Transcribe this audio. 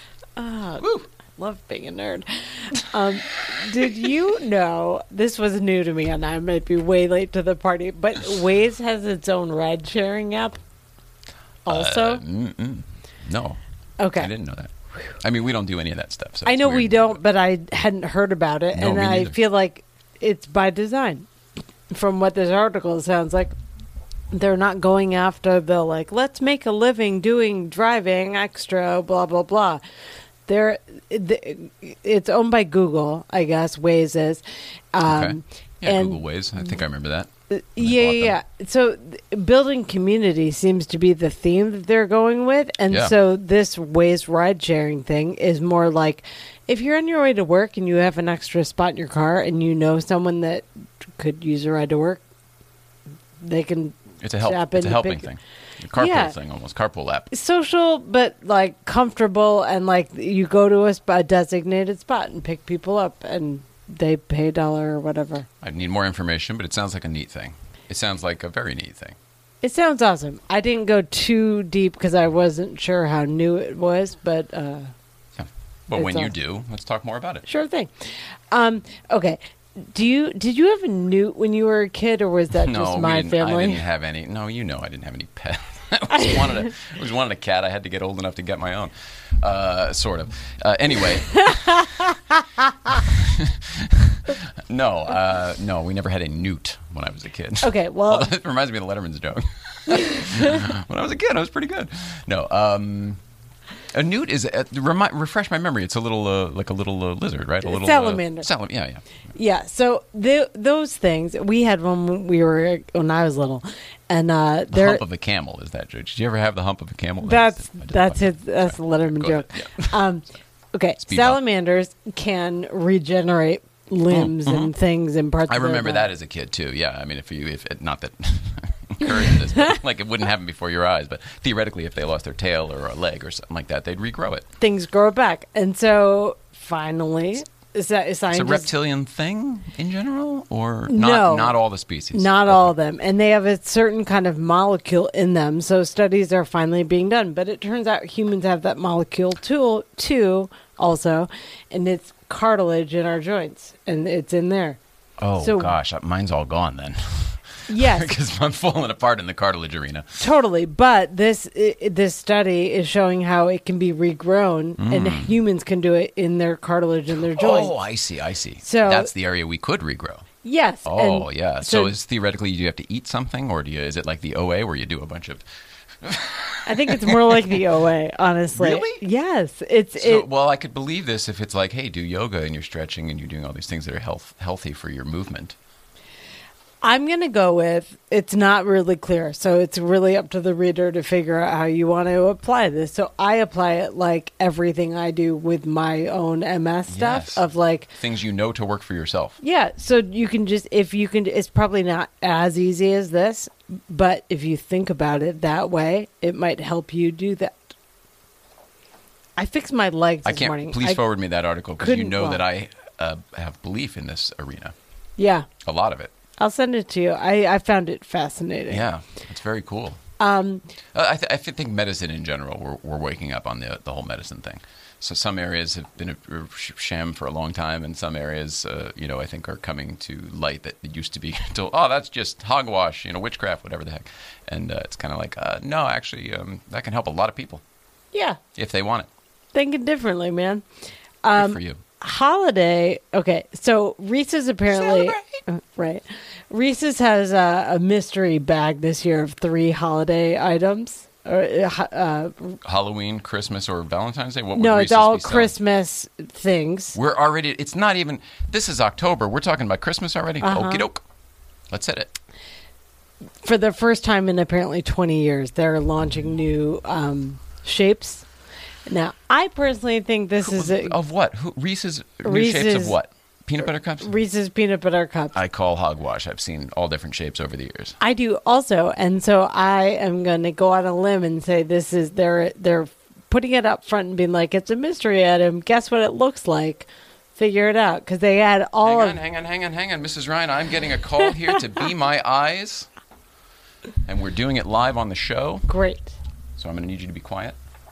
Love being a nerd. Um, did you know this was new to me, and I might be way late to the party? But Waze has its own ride sharing app. Uh, also, uh, no. Okay, I didn't know that. I mean, we don't do any of that stuff. So I know we don't, but I hadn't heard about it, No, and I neither. feel like it's by design. From what this article sounds like, they're not going after the like, let's make a living doing driving extra, blah blah blah. They're th- it's owned by Google, I guess. Waze is, um, Okay. Yeah, and Google Waze. I think I remember that. Yeah, yeah, yeah. So building community seems to be the theme that they're going with, and Yeah. so this Waze ride sharing thing is more like if you're on your way to work and you have an extra spot in your car and you know someone that could use a ride to work, they can It's a help. It's a helping thing. A carpool Yeah. thing, almost carpool app. social but like comfortable and like you go to a, sp- a designated spot and pick people up and they pay a dollar or whatever. I need more information, but it sounds like a neat thing. It sounds like a very neat thing. It sounds awesome. I didn't go too deep because I wasn't sure how new it was, but uh, yeah. But when you do, let's talk more about it. sure thing. Um, okay, Do you did you have a newt when you were a kid, or was that no, just my didn't- I family? didn't have any. No, you know I didn't have any pets. I always wanted a, I always wanted a cat. I had to get old enough to get my own. Uh, sort of. Uh, anyway. no, uh, no, we never had a newt when I was a kid. Okay, well- it reminds me of the Letterman's joke. when I was a kid, I was pretty good. No, um, a newt is uh, remi- refresh my memory. It's a little uh, like a little uh, lizard, right? A little Salamander. Uh, salam- yeah, yeah. Yeah, so th- those things we had when we were when I was little, and uh, The there hump of a camel is that joke? Did you ever have the hump of a camel? that's that's his that's the Letterman Go joke. ahead, Um, okay, Speed salamanders can regenerate limbs and things and parts. I remember that as a kid too. Yeah, I mean, if you, if not that this, but like it wouldn't happen before your eyes, but theoretically, if they lost their tail or a leg or something like that, they'd regrow it. things grow back, and so finally, is that It's a reptilian thing in general, or not? No. Not all the species. Not Okay. all of them. And they have a certain kind of molecule in them. So studies are finally being done. But it turns out humans have that molecule too, too also. And it's cartilage in our joints. And it's in there. Oh So- gosh, uh, mine's all gone then, Yes, because I'm falling apart in the cartilage arena. totally. But this i- this study is showing how it can be regrown, and humans can do it in their cartilage in their joints. Mm. Oh, I see, I see. So- that's the area we could regrow. yes. Oh, and yeah. So, is theoretically, do you have to eat something, or do you? Is it like the OA where you do a bunch of? I think it's more like the OA, honestly. Really? Yes. It's So, it. well, I could believe this if it's like, hey, do yoga and you're stretching and you're doing all these things that are health healthy for your movement. I'm going to go with it's not really clear. So it's really up to the reader to figure out how you want to apply this. So I apply it like everything I do with my own MS stuff Yes. of like, Things you know to work for yourself. yeah, so you can just, if you can, it's probably not as easy as this, but if you think about it that way, it might help you do that. I fixed my legs I can't. morning. Please I- forward me that article because you know well- that I uh, have belief in this arena. Yeah, A lot of it. I'll send it to you. I, I found it fascinating. Yeah, it's very cool. Um, Uh, I, th- I think medicine in general, we're, we're waking up on the the whole medicine thing. So some areas have been a, sham for a long time, and some areas, uh, you know, I think are coming to light that it used to be told, oh, that's just hogwash, you know, witchcraft, whatever the heck. And uh, it's kind of like, uh, no, actually, um, that can help a lot of people yeah, if they want it. thinking differently, man. Good Um, for you. Holiday okay so reese's apparently uh, right reese's has a, a mystery bag this year of three holiday items or uh, uh, Halloween, Christmas, or Valentine's Day. What would no it's Reese's all christmas things We're already. It's not even. This is October. We're talking about Christmas already. Uh-huh. Okie doke. Let's hit it. for the first time in apparently 20 years they're launching new um, shapes now i personally think this is a Of what? Who, Reese's new shapes of what? Peanut butter cups. reese's peanut butter cups I call hogwash. I've seen all different shapes over the years. I do also, and so I am going to go on a limb and say this is they're they're putting it up front and being like it's a mystery item. Guess what it looks like? Figure it out because they had all hang of on, hang on, hang on, hang on, Mrs. Ryan. I'm getting a call here to be my eyes, and we're doing it live on the show. great. So I'm going to need you to be quiet.